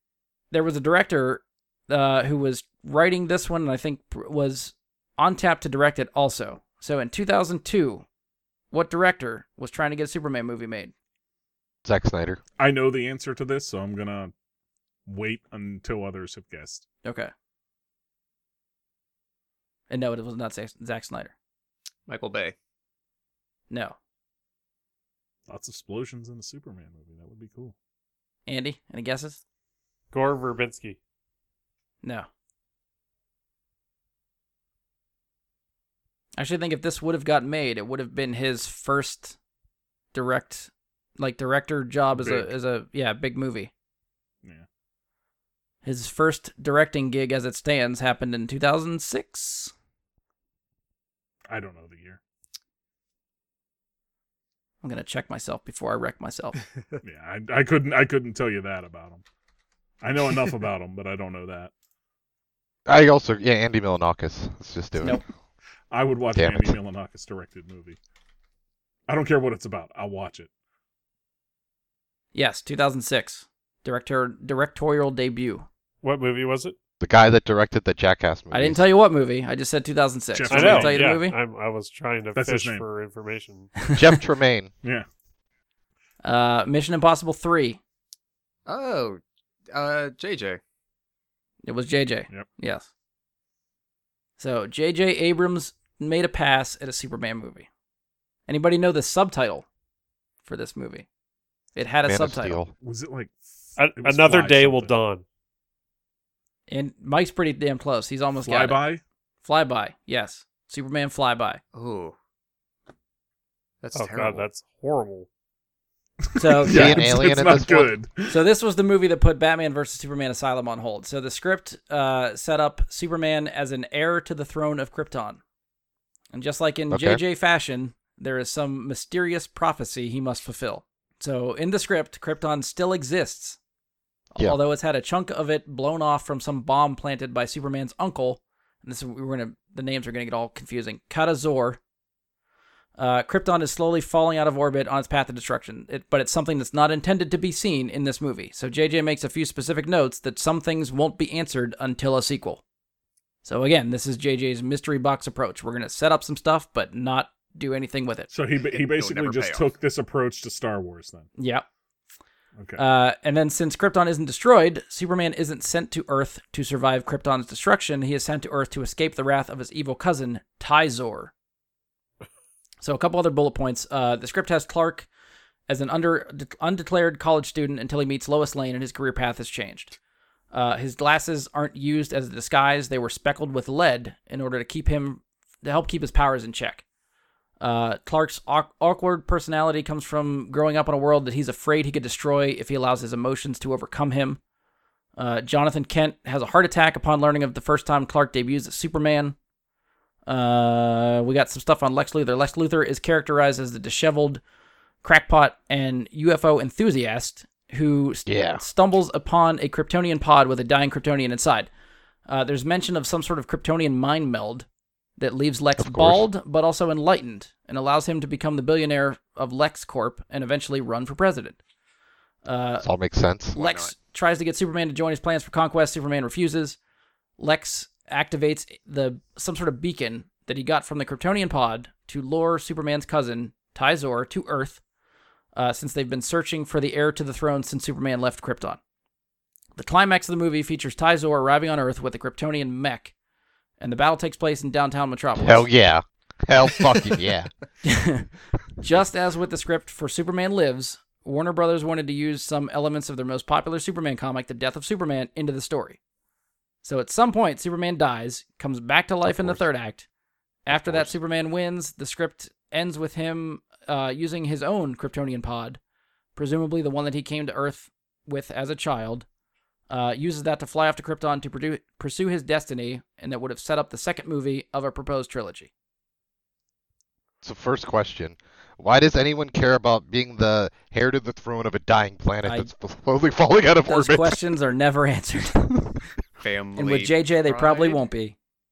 there was a director uh, who was writing this one and I think pr- was on tap to direct it also. So in 2002, what director was trying to get a Superman movie made? Zack Snyder. I know the answer to this, so I'm gonna wait until others have guessed. Okay. And no, it was not Zack Zack Snyder. Michael Bay. No. Lots of explosions in a Superman movie. That would be cool. Andy, any guesses? Gore Verbinski. No. I actually think if this would have gotten made, it would have been his first direct, like director job as a Big. as a yeah big movie. Yeah. His first directing gig, as it stands, happened in 2006. I don't know the year. I'm gonna check myself before I wreck myself. Yeah, I, I couldn't. I couldn't tell you that about him. I know enough about him, but I don't know that. I also yeah Andy Milonakis. Let's just do it. Nope. I would watch Damn an Andy it. Milonakis directed movie. I don't care what it's about. I'll watch it. yes, 2006. Director directorial debut. What movie was it? The guy that directed the Jackass movie. I didn't tell you what movie. I just said 2006. Jeff Did I I know. tell you yeah, the movie? I'm, I was trying to That's his fish name. for information. Jeff Tremaine. Yeah, Uh, Mission Impossible 3. Oh, uh, JJ. It was JJ. Yep. Yes. So JJ Abrams made a pass at a Superman movie. Anybody know the subtitle for this movie? It had a Man of subtitle. Steel. was it like A- it was Another Fly day will something. dawn. And Mike's pretty damn close. He's almost Fly got it. by. Flyby. Yes. Superman Flyby. Oh, that's oh terrible. god, that's horrible. So Oh, See an it's, alien it's in not this one? good. So this was the movie that put Batman versus Superman Asylum on hold. So the script uh, set up Superman as an heir to the throne of Krypton, and just like in Okay. JJ fashion, there is some mysterious prophecy he must fulfill. So in the script, Krypton still exists, Yeah. although it's had a chunk of it blown off from some bomb planted by Superman's uncle. And this is, we're gonna the names are gonna get all confusing. Katazor. Uh, Krypton is slowly falling out of orbit on its path to destruction, it, but it's something that's not intended to be seen in this movie. So JJ makes a few specific notes that some things won't be answered until a sequel. So again, this is JJ's mystery box approach. We're gonna set up some stuff, but not do anything with it. So he ba- he It'll basically never just pay off. took this approach to Star Wars then. Yeah. Okay. Uh, and then, since Krypton isn't destroyed, Superman isn't sent to Earth to survive Krypton's destruction. He is sent to Earth to escape the wrath of his evil cousin, Tyzor. So, a couple other bullet points. Uh, the script has Clark as an under, undeclared college student until he meets Lois Lane, and his career path has changed. Uh, his glasses aren't used as a disguise; they were speckled with lead in order to keep him to help keep his powers in check. Uh, Clark's awk- awkward personality comes from growing up in a world that he's afraid he could destroy if he allows his emotions to overcome him. Uh, Jonathan Kent has a heart attack upon learning of the first time Clark debuts as Superman. Uh, we got some stuff on Lex Luthor. Lex Luthor is characterized as the disheveled crackpot and UFO enthusiast who st- Yeah. stumbles upon a Kryptonian pod with a dying Kryptonian inside. Uh, there's mention of some sort of Kryptonian mind meld that leaves Lex Of course. bald but also enlightened and allows him to become the billionaire of LexCorp and eventually run for president. Uh, This all makes sense. Why Lex not? tries to get Superman to join his plans for conquest. Superman refuses. Lex activates the some sort of beacon that he got from the Kryptonian pod to lure Superman's cousin Tyzor to Earth, uh, since they've been searching for the heir to the throne since Superman left Krypton. The climax of the movie features Tyzor arriving on Earth with a Kryptonian mech, and the battle takes place in downtown Metropolis. Hell yeah. Hell fucking yeah. Just as with the script for Superman Lives, Warner Brothers wanted to use some elements of their most popular Superman comic, The Death of Superman, into the story. So at some point, Superman dies, comes back to life Of in the course. third act. After that, course. Superman wins. The script ends with him uh, using his own Kryptonian pod, presumably the one that he came to Earth with as a child, uh, uses that to fly off to Krypton to produ- pursue his destiny, and that would have set up the second movie of a proposed trilogy. So first question. Why does anyone care about being the heir to the throne of a dying planet I- that's slowly falling out of Those orbit? questions are never answered. Family. And with JJ, they probably pride. won't be.